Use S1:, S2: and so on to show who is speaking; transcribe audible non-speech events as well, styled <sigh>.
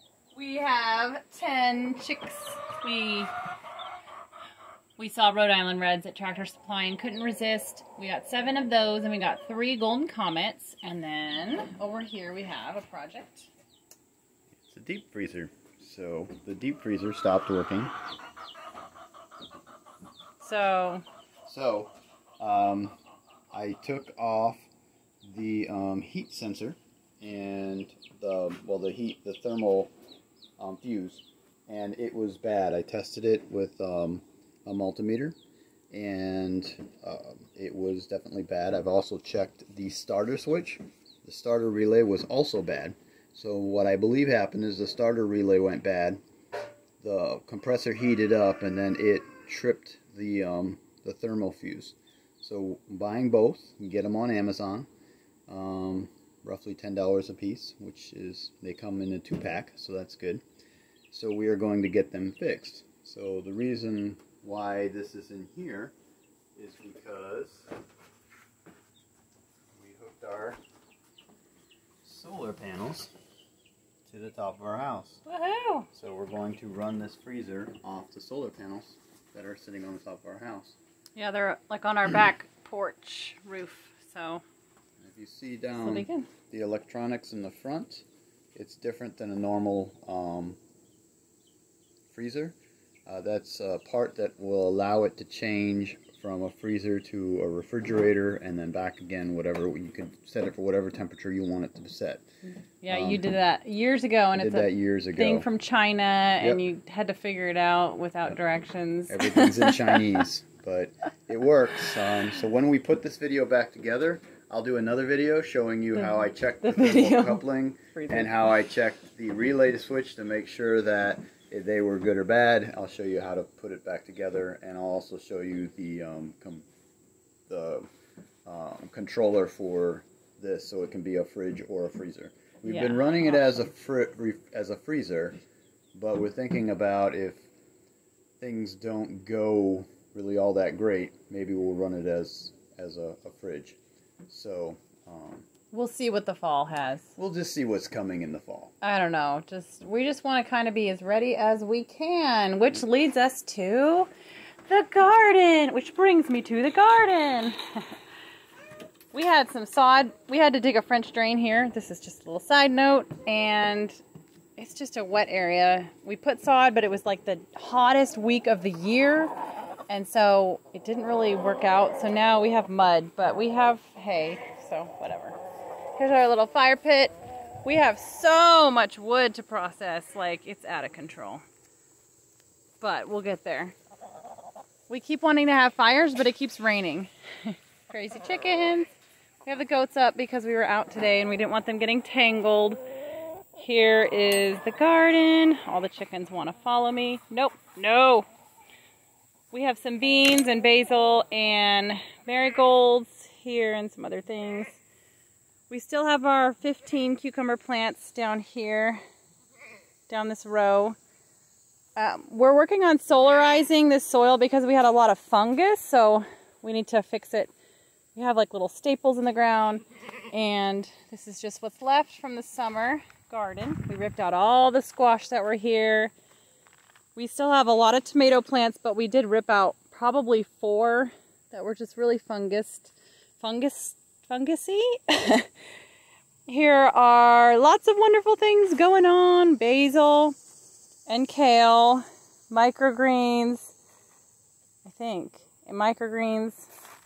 S1: We have 10 chicks. We we saw Rhode Island Reds at Tractor Supply and couldn't resist. We got seven of those and we got three Golden Comets. And then over here we have a project.
S2: It's a deep freezer. So the deep freezer stopped working.
S1: So,
S2: So um, I took off the um, heat sensor and the well the heat the thermal um, fuse and it was bad. I tested it with um, a multimeter and uh, it was definitely bad. I've also checked the starter switch. The starter relay was also bad. So what I believe happened is the starter relay went bad. The compressor heated up and then it tripped the um, the thermal fuse. So buying both, you get them on Amazon, um, roughly ten dollars a piece, which is they come in a two pack, so that's good. So we are going to get them fixed. So the reason why this is in here is because we hooked our solar panels to the top of our house.
S1: woohoo!
S2: So we're going to run this freezer off the solar panels that are sitting on the top of our house.
S1: Yeah, they're like on our back porch roof. So,
S2: If you see down the electronics in the front, it's different than a normal um, freezer. Uh, that's a part that will allow it to change from a freezer to a refrigerator and then back again, whatever. You can set it for whatever temperature you want it to set.
S1: Yeah,
S2: Um,
S1: you did that years ago, and
S2: I
S1: it's
S2: did
S1: a
S2: that years ago.
S1: thing from China, and you had to figure it out without
S2: Yep.
S1: directions.
S2: Everything's in <laughs> Chinese, but it works. Um, so when we put this video back together, I'll do another video showing you how I checked
S1: the
S2: the, coupling <laughs> and how I checked the relay to switch to make sure that they were good or bad. I'll show you how to put it back together, and I'll also show you the um, the um, controller for this, so it can be a fridge or a freezer. We've been
S1: Yeah.
S2: running it as a as a freezer, but we're thinking about if things don't go really all that great, maybe we'll run it as as a, a fridge. So um,
S1: We'll see what the fall has.
S2: we'll just see what's coming in the fall.
S1: I don't know. Just we just want to kind of be as ready as we can, which leads us to the garden, which brings me to the garden. <laughs> we had some sod. We had to dig a French drain here. This is just a little side note and it's just a wet area. We put sod, but it was like the hottest week of the year. And so it didn't really work out. So now we have mud, but we have hay. So whatever. Here's our little fire pit. We have so much wood to process, like it's out of control. But we'll get there. We keep wanting to have fires, but it keeps raining. <laughs> Crazy chickens. We have the goats up because we were out today and we didn't want them getting tangled. Here is the garden. All the chickens want to follow me. Nope, no. We have some beans and basil and marigolds here and some other things. We still have our 15 cucumber plants down here, down this row. Um, we're working on solarizing this soil because we had a lot of fungus, so we need to fix it. We have like little staples in the ground, and this is just what's left from the summer garden. We ripped out all the squash that were here. We still have a lot of tomato plants, but we did rip out probably four that were just really fungus, fungus, fungusy. <laughs> Here are lots of wonderful things going on. Basil and kale, microgreens, I think, and microgreens.